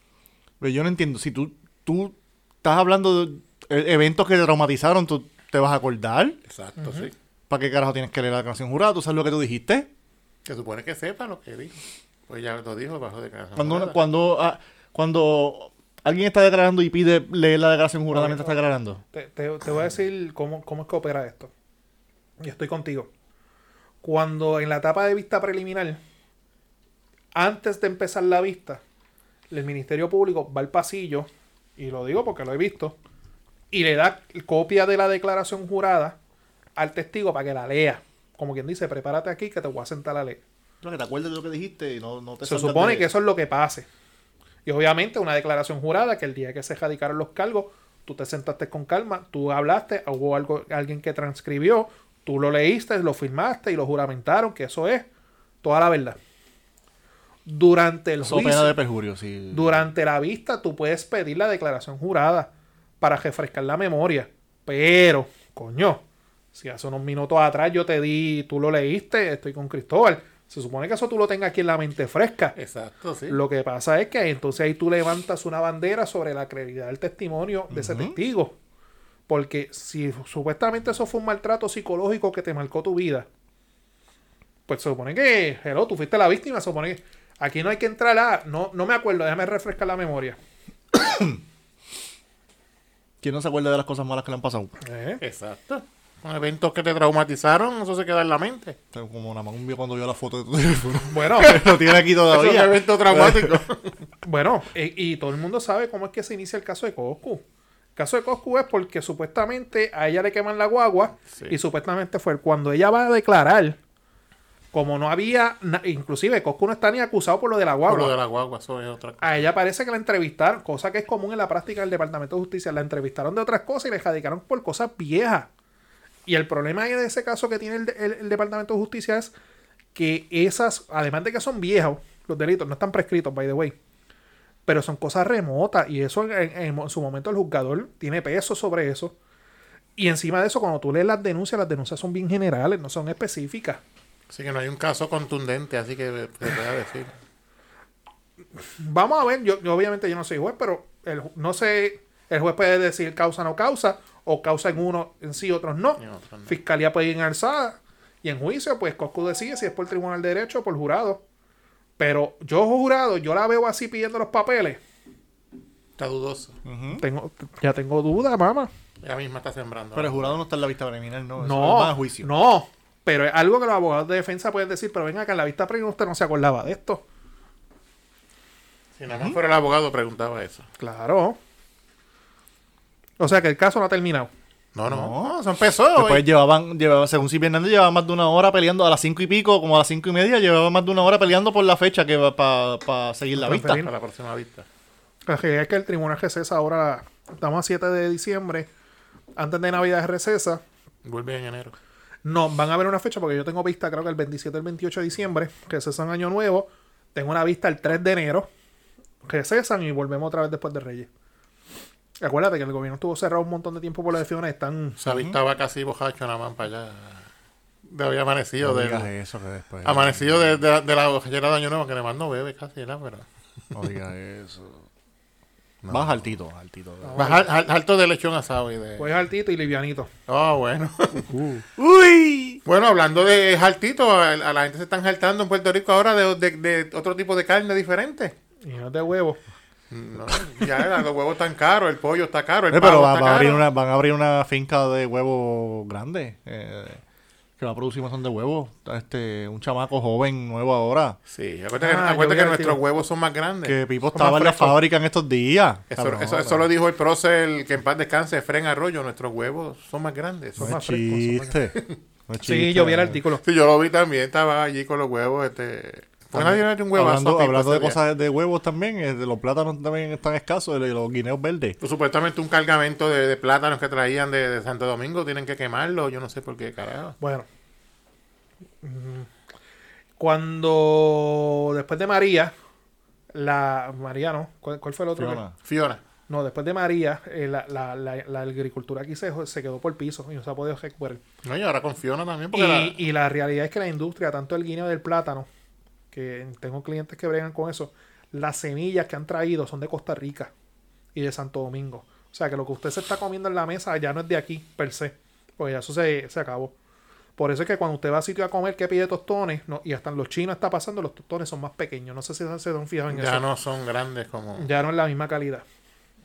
Pero yo no entiendo. Si tú, tú estás hablando de eh, eventos que te traumatizaron, ¿tú te vas a acordar? Exacto, sí. ¿Para qué carajo tienes que leer la canción jurada? ¿Tú sabes lo que tú dijiste? Que supone que sepa lo que dijo. Pues ya lo dijo bajo declaración. Cuando, una- jurada. cuando, ah, cuando alguien está declarando y pide leer la declaración jurada mientras está declarando. Te, te- te voy a decir cómo, cómo es que opera esto. Y estoy contigo. Cuando en la etapa de vista preliminar, antes de empezar la vista, el Ministerio Público va al pasillo, y lo digo porque lo he visto, y le da copia de la declaración jurada al testigo para que la lea. Como quien dice, prepárate aquí que te voy a sentar a leer. No, que te acuerdes de lo que dijiste y no, no te Se supone que eso es lo que pase. Y obviamente una declaración jurada que el día que se radicaron los cargos, tú te sentaste con calma, tú hablaste, hubo algo, alguien que transcribió, tú lo leíste, lo firmaste y lo juramentaron, que eso es toda la verdad. Durante el Eso pena juicio, de perjurio, sí. durante la vista, tú puedes pedir la declaración jurada para refrescar la memoria. Pero, coño, si hace unos minutos atrás yo te di, tú lo leíste, estoy con Cristóbal. Se supone que eso tú lo tengas aquí en la mente fresca. Exacto, sí. Lo que pasa es que entonces ahí tú levantas una bandera sobre la credibilidad del testimonio de ese testigo. Porque si supuestamente eso fue un maltrato psicológico que te marcó tu vida, pues se supone que, hello, tú fuiste la víctima, se supone que aquí no hay que entrar a... No, no me acuerdo, déjame refrescar la memoria. ¿Quién no se acuerda de las cosas malas que le han pasado? ¿Eh? Exacto. Con eventos que te traumatizaron, eso se queda en la mente. Como nada más un día cuando vio la foto de tu teléfono. Bueno, lo tiene aquí Eso es un todavía. evento traumático. bueno, e- y, todo el mundo sabe cómo es que se inicia el caso de Coscu. El caso de Coscu es porque supuestamente a ella le queman la guagua Sí. y supuestamente fue cuando ella va a declarar, como no había, na- inclusive Coscu no está ni acusado por lo de la Por guagua. lo de la guagua, eso es otra cosa. A ella parece que la entrevistaron, cosa que es común en la práctica del Departamento de Justicia, la entrevistaron de otras cosas y la radicaron por cosas viejas. Y el problema de ese caso que tiene el, el- el Departamento de Justicia es que esas, además de que son viejas, Los delitos no están prescritos, by the way. Pero son cosas remotas y eso en, en- en su momento el juzgador tiene peso sobre eso. Y encima de eso, cuando tú lees las denuncias, las denuncias son bien generales, no son específicas. Así que no hay un caso contundente, así que se puede decir. Vamos a ver, yo, yo obviamente yo no soy juez, pero el, ju- no sé, el juez puede decir causa no causa, o causa en uno en sí, otros no. Y otros no. Fiscalía puede ir en alzada y en juicio, pues Coscu decide si es por tribunal de derecho o por jurado. Pero yo jurado, yo la veo así pidiendo los papeles. Está dudoso. Ujú. Tengo, ya tengo duda, mamá. Ella misma está sembrando. Pero el jurado no está en la vista preliminar, no. No, Eso va a juicio. no. Pero es algo que los abogados de defensa pueden decir, pero venga, que en la vista previa usted no se acordaba de esto. si nada más fuera el abogado, preguntaba eso. Claro. O sea que el caso no ha terminado. No, no. No. no se empezó. Después eh. llevaban, llevaba, según Silvia Hernández, llevaba más de una hora peleando a las cinco y pico, como a las cinco y media, llevaba más de una hora peleando por la fecha que va para seguir la vista. Para la próxima vista. La realidad es que el tribunal recesa ahora, estamos a 7 de diciembre, antes de Navidad recesa. Vuelve en enero. No, van a ver una fecha porque yo tengo vista, creo que el 27 el 28 de diciembre, recesan Año Nuevo. Tengo una vista el 3 de enero, recesan y volvemos otra vez después de Reyes. Acuérdate que el gobierno estuvo cerrado un montón de tiempo por las elecciones, están... Se avistaba casi bojacho nada más para allá. De había amanecido. de, eso que después. amanecido de, de- de la bojallera de Año Nuevo, que además no bebe casi, ¿verdad? Pero... No digas eso. Más altito, altito. Vas al- al- alto de lechón asado y de... Pues altito y livianito. Ah, bueno. ¡Uy! bueno, hablando de jaltito, a, a la gente se están jaltando en Puerto Rico ahora de, de- de otro tipo de carne diferente. Y no de huevo. No, ya los huevos están caros, el pollo está caro, el Eh, pero pavo va- está va a abrir caro. una- van a abrir una finca de huevos grande. eh, que va a producir un montón de huevos. Este, un chamaco joven, nuevo ahora. Sí, acuérdate, que- Ah, yo acuérdate vi que al nuestros tío. huevos son más grandes. Que Pipo Son estaba más en la frescos. fábrica en estos días. Eso, Cabrón, eso, eso lo dijo el prócer, que en paz descanse, Fren Arroyo. Nuestros huevos son más grandes, son No más es frescos. son más chiste. No es Sí, chiste. yo vi el artículo. Sí, yo lo vi también, estaba allí con los huevos, este... Fue nadie le dio un huevazo a pues, Hablando, Pipo ese hablando de día. cosas de huevos también, eh, de los plátanos también están escasos, y los guineos verdes. Pues, supuestamente un cargamento de, de plátanos que traían de, de Santo Domingo, tienen que quemarlo, yo no sé por qué, carajo. Bueno. Mm. Cuando después de María, la... María no, ¿cuál, cuál fue el otro? Fiona. Fiona, No, después de María, eh, la, la- la- la agricultura aquí se, se quedó por piso y no se ha podido recuperar. no, y ahora con Fiona también, Y, porque la- y la realidad es que la industria, tanto el guineo del plátano, que tengo clientes que bregan con eso, las semillas que han traído son de Costa Rica y de Santo Domingo. O sea que lo que usted se está comiendo en la mesa ya no es de aquí, per se. Pues ya eso se, se acabó. Por eso es que cuando usted va a sitio a comer que pide tostones, no, y hasta en los chinos está pasando, los tostones son más pequeños. No sé si se se han fijado en eso ya no son grandes como... ya no es la misma calidad.